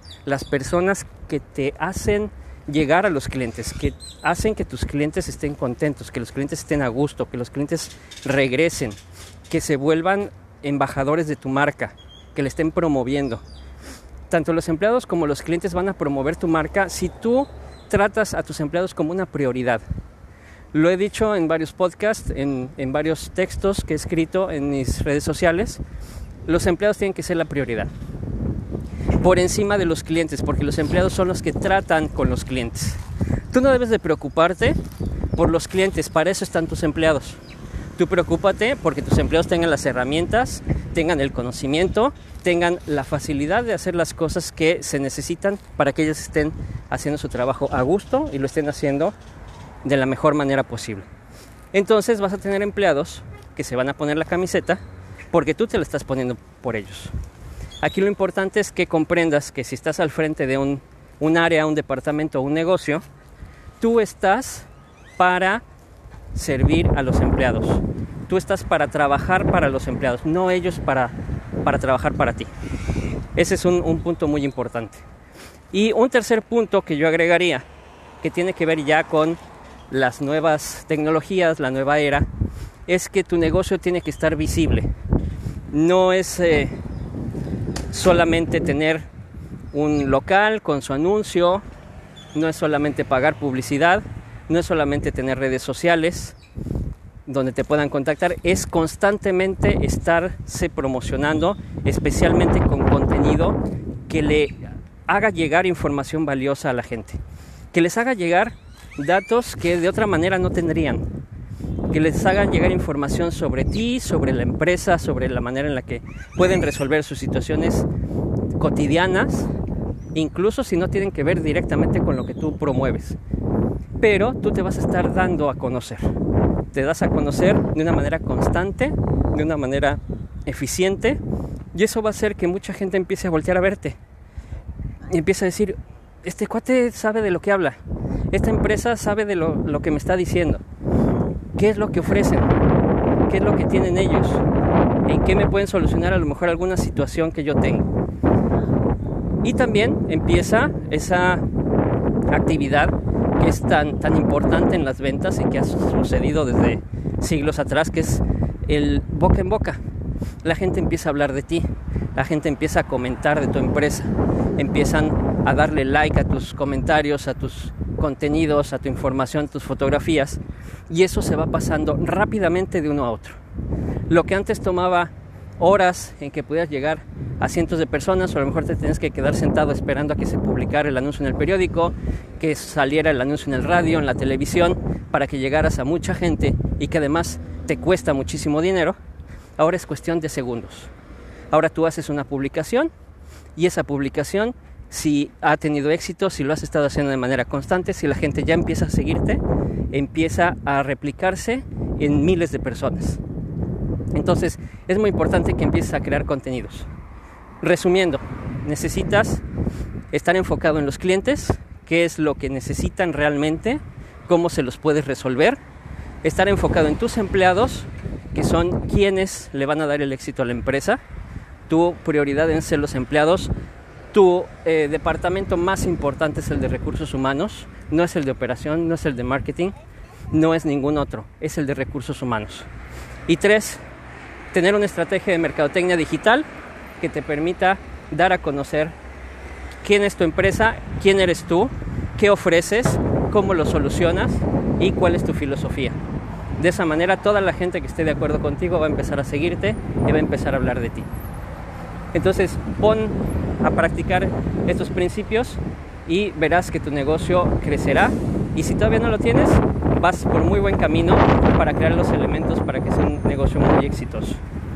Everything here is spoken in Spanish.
las personas que te hacen llegar a los clientes, que hacen que tus clientes estén contentos, que los clientes estén a gusto, que los clientes regresen, que se vuelvan embajadores de tu marca, que le estén promoviendo. Tanto los empleados como los clientes van a promover tu marca si tú tratas a tus empleados como una prioridad. Lo he dicho en varios podcasts, en, en varios textos que he escrito en mis redes sociales. Los empleados tienen que ser la prioridad por encima de los clientes, porque los empleados son los que tratan con los clientes. Tú no debes de preocuparte por los clientes, para eso están tus empleados. Tú preocúpate porque tus empleados tengan las herramientas, tengan el conocimiento, tengan la facilidad de hacer las cosas que se necesitan para que ellos estén haciendo su trabajo a gusto y lo estén haciendo de la mejor manera posible. Entonces vas a tener empleados que se van a poner la camiseta porque tú te la estás poniendo por ellos. Aquí lo importante es que comprendas que si estás al frente de un, área, un departamento o un negocio, tú estás para servir a los empleados. Tú estás para trabajar para los empleados, no ellos para, para trabajar para ti. Ese es un, un punto muy importante. Y un tercer punto que yo agregaría, que tiene que ver ya con las nuevas tecnologías, la nueva era, es que tu negocio tiene que estar visible. No es eh, solamente tener un local con su anuncio, no es solamente pagar publicidad, no es solamente tener redes sociales donde te puedan contactar, es constantemente estarse promocionando, especialmente con contenido que le haga llegar información valiosa a la gente, que les haga llegar datos que de otra manera no tendrían. que les hagan llegar información sobre ti, sobre la empresa, sobre la manera en la que pueden resolver sus situaciones cotidianas, incluso si no tienen que ver directamente con lo que tú promueves. Pero tú te vas a estar dando a conocer. Te das a conocer de una manera constante, de una manera eficiente, y eso va a hacer que mucha gente empiece a voltear a verte. Y empiece a decir, este cuate sabe de lo que habla, esta empresa sabe de lo, lo que me está diciendo, qué es lo que ofrecen, qué es lo que tienen ellos, en qué me pueden solucionar a lo mejor alguna situación que yo tengo. Y también empieza esa actividad que es tan, tan importante en las ventas y que ha sucedido desde siglos atrás, que es el boca en boca. La gente empieza a hablar de ti, la gente empieza a comentar de tu empresa, empiezan a darle like a tus comentarios, a tus contenidos, a tu información, a tus fotografías, y eso se va pasando rápidamente de uno a otro. Lo que antes tomaba horas en que pudieras llegar a cientos de personas, o a lo mejor te tienes que quedar sentado esperando a que se publicara el anuncio en el periódico, que saliera el anuncio en el radio, en la televisión, para que llegaras a mucha gente y que además te cuesta muchísimo dinero, ahora es cuestión de segundos. Ahora tú haces una publicación y esa publicación, si ha tenido éxito, si lo has estado haciendo de manera constante, si la gente ya empieza a seguirte, empieza a replicarse en miles de personas. Entonces es muy importante que empieces a crear contenidos. Resumiendo, necesitas estar enfocado en los clientes, qué es lo que necesitan realmente, cómo se los puedes resolver, estar enfocado en tus empleados, que son quienes le van a dar el éxito a la empresa. Tu prioridad deben ser los empleados. Tu eh, departamento más importante es el de recursos humanos, no es el de operación, no es el de marketing, no es ningún otro, es el de recursos humanos. Y tres, tener una estrategia de mercadotecnia digital que te permita dar a conocer quién es tu empresa, quién eres tú, qué ofreces, cómo lo solucionas y cuál es tu filosofía. De esa manera toda la gente que esté de acuerdo contigo va a empezar a seguirte y va a empezar a hablar de ti. Entonces pon a practicar estos principios y verás que tu negocio crecerá y si todavía no lo tienes, vas por muy buen camino para crear los elementos para que sea un negocio muy exitoso.